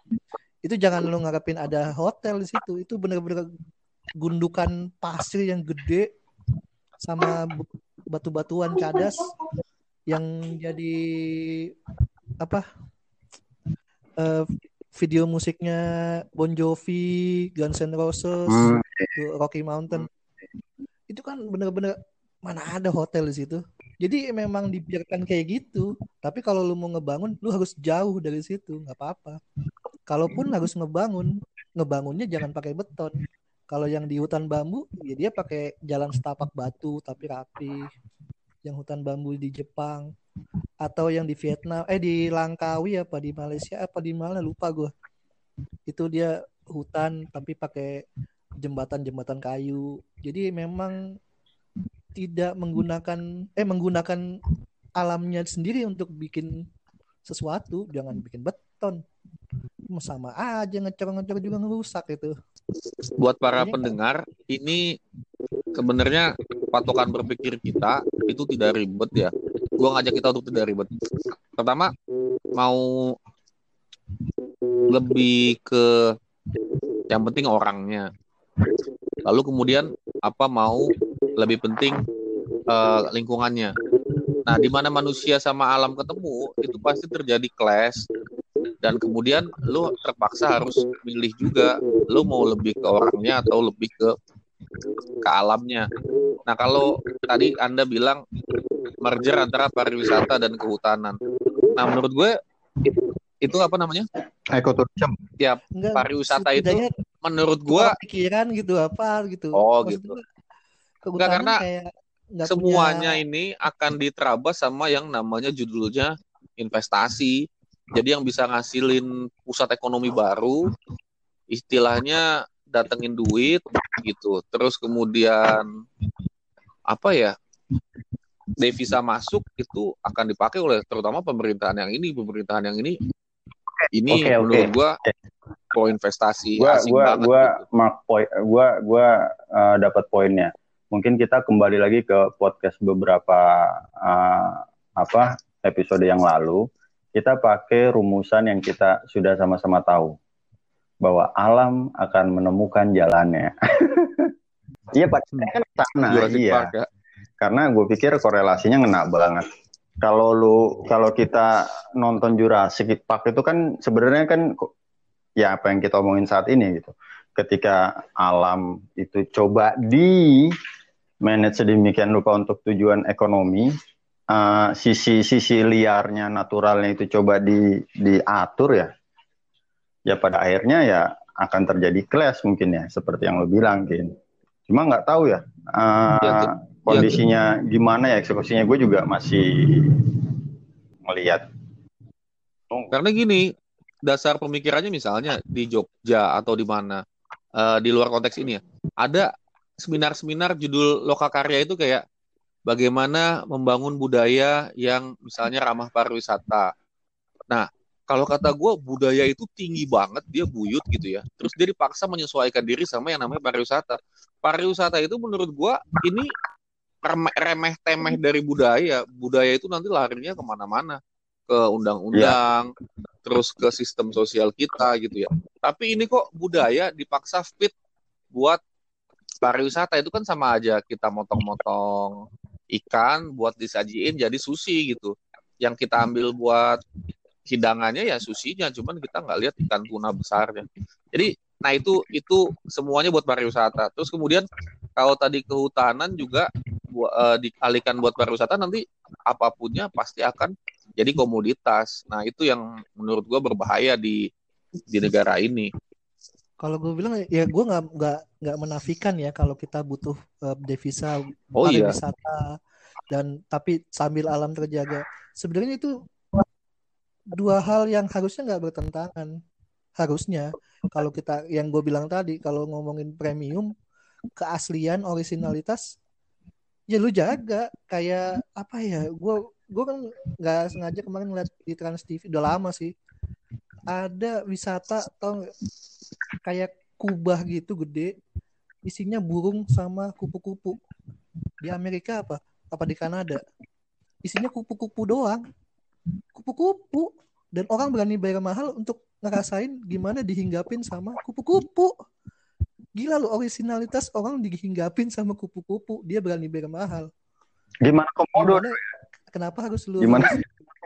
itu jangan lu ngarepin ada hotel di situ. Itu benar-benar gundukan pasir yang gede sama batu-batuan cadas yang jadi apa uh, video musiknya Bon Jovi, Guns N' Roses, hmm. Rocky Mountain. Itu kan bener-bener mana ada hotel di situ. Jadi memang dibiarkan kayak gitu. Tapi kalau lu mau ngebangun, lu harus jauh dari situ, nggak apa-apa. Kalaupun harus ngebangun, ngebangunnya jangan pakai beton. Kalau yang di hutan bambu, ya dia pakai jalan setapak batu tapi rapi. Yang hutan bambu di Jepang, atau yang di Vietnam eh di Langkawi apa di Malaysia apa di mana lupa gue itu dia hutan tapi pakai jembatan-jembatan kayu. Jadi memang tidak menggunakan eh menggunakan alamnya sendiri untuk bikin sesuatu jangan bikin beton sama aja ngecor-ngecor juga ngerusak itu. Buat para Jadi, pendengar ini sebenarnya patokan berpikir kita itu tidak ribet ya. Gue ngajak kita untuk tidak ribet. Pertama mau lebih ke yang penting orangnya. Lalu kemudian apa mau lebih penting uh, lingkungannya. Nah di mana manusia sama alam ketemu itu pasti terjadi clash dan kemudian lu terpaksa harus milih juga lu mau lebih ke orangnya atau lebih ke ke alamnya. Nah kalau tadi anda bilang merger antara pariwisata dan kehutanan. Nah, menurut gue itu apa namanya? Ekoturism. Ya, Enggak, pariwisata itu menurut gue pikiran gitu apa gitu. Oh, Maksud gitu. Enggak karena kayak semuanya punya... ini akan diterabas sama yang namanya judulnya investasi. Jadi yang bisa ngasilin pusat ekonomi baru istilahnya datengin duit gitu. Terus kemudian apa ya? devisa masuk itu akan dipakai oleh terutama pemerintahan yang ini, pemerintahan yang ini ini oke. menurut gua pro investasi gua asing gua banget gua gitu. mark point gua gua uh, dapat poinnya mungkin kita kembali lagi ke podcast beberapa uh, apa episode yang lalu kita pakai rumusan yang kita sudah sama-sama tahu bahwa alam akan menemukan jalannya iya pak kan Jurassic iya Park ya. karena gue pikir korelasinya ngena banget. Kalau lu kalau kita nonton Jurassic Park itu kan sebenarnya kan ya apa yang kita omongin saat ini gitu. Ketika alam itu coba di manage sedemikian rupa untuk tujuan ekonomi, eh, sisi sisi liarnya naturalnya itu coba di diatur ya. Ya pada akhirnya ya akan terjadi clash mungkin ya seperti yang lo bilang Kin. Cuma nggak tahu ya. eh, Ya, kondisinya gimana ya eksekusinya gue juga masih melihat Karena gini, dasar pemikirannya misalnya di Jogja atau di mana eh, di luar konteks ini ya, ada seminar-seminar judul lokakarya itu kayak bagaimana membangun budaya yang misalnya ramah pariwisata. Nah, kalau kata gue budaya itu tinggi banget, dia buyut gitu ya. Terus dia dipaksa menyesuaikan diri sama yang namanya pariwisata. Pariwisata itu menurut gue ini remeh, remeh temeh dari budaya. Budaya itu nanti larinya ke mana-mana ke undang-undang, terus ke sistem sosial kita gitu ya. Tapi ini kok budaya dipaksa fit buat pariwisata itu kan sama aja kita motong-motong ikan buat disajiin jadi sushi gitu. Yang kita ambil buat hidangannya ya susinya, cuman kita nggak lihat ikan tuna besarnya. Jadi, nah itu itu semuanya buat pariwisata. Terus kemudian kalau tadi kehutanan juga bu- eh, dialihkan buat pariwisata nanti apapunnya pasti akan jadi komoditas. Nah itu yang menurut gua berbahaya di di negara ini. Kalau gue bilang ya gue nggak nggak nggak menafikan ya kalau kita butuh eh, devisa Oh iya. pariwisata dan tapi sambil alam terjaga. Sebenarnya itu dua hal yang harusnya nggak bertentangan. Harusnya kalau kita yang gue bilang tadi kalau ngomongin premium keaslian originalitas ya lu jaga kayak apa ya gue gue kan nggak sengaja kemarin ngeliat di Trans TV udah lama sih ada wisata atau kayak kubah gitu gede isinya burung sama kupu-kupu. Di Amerika apa? Apa di Kanada? Isinya kupu-kupu doang. Kupu-kupu. Dan orang berani bayar mahal untuk ngerasain gimana dihinggapin sama kupu-kupu. Gila lu originalitas orang dihinggapin sama kupu-kupu. Dia berani bayar mahal. Gimana komodo? Gimana, kenapa harus lu Gimana?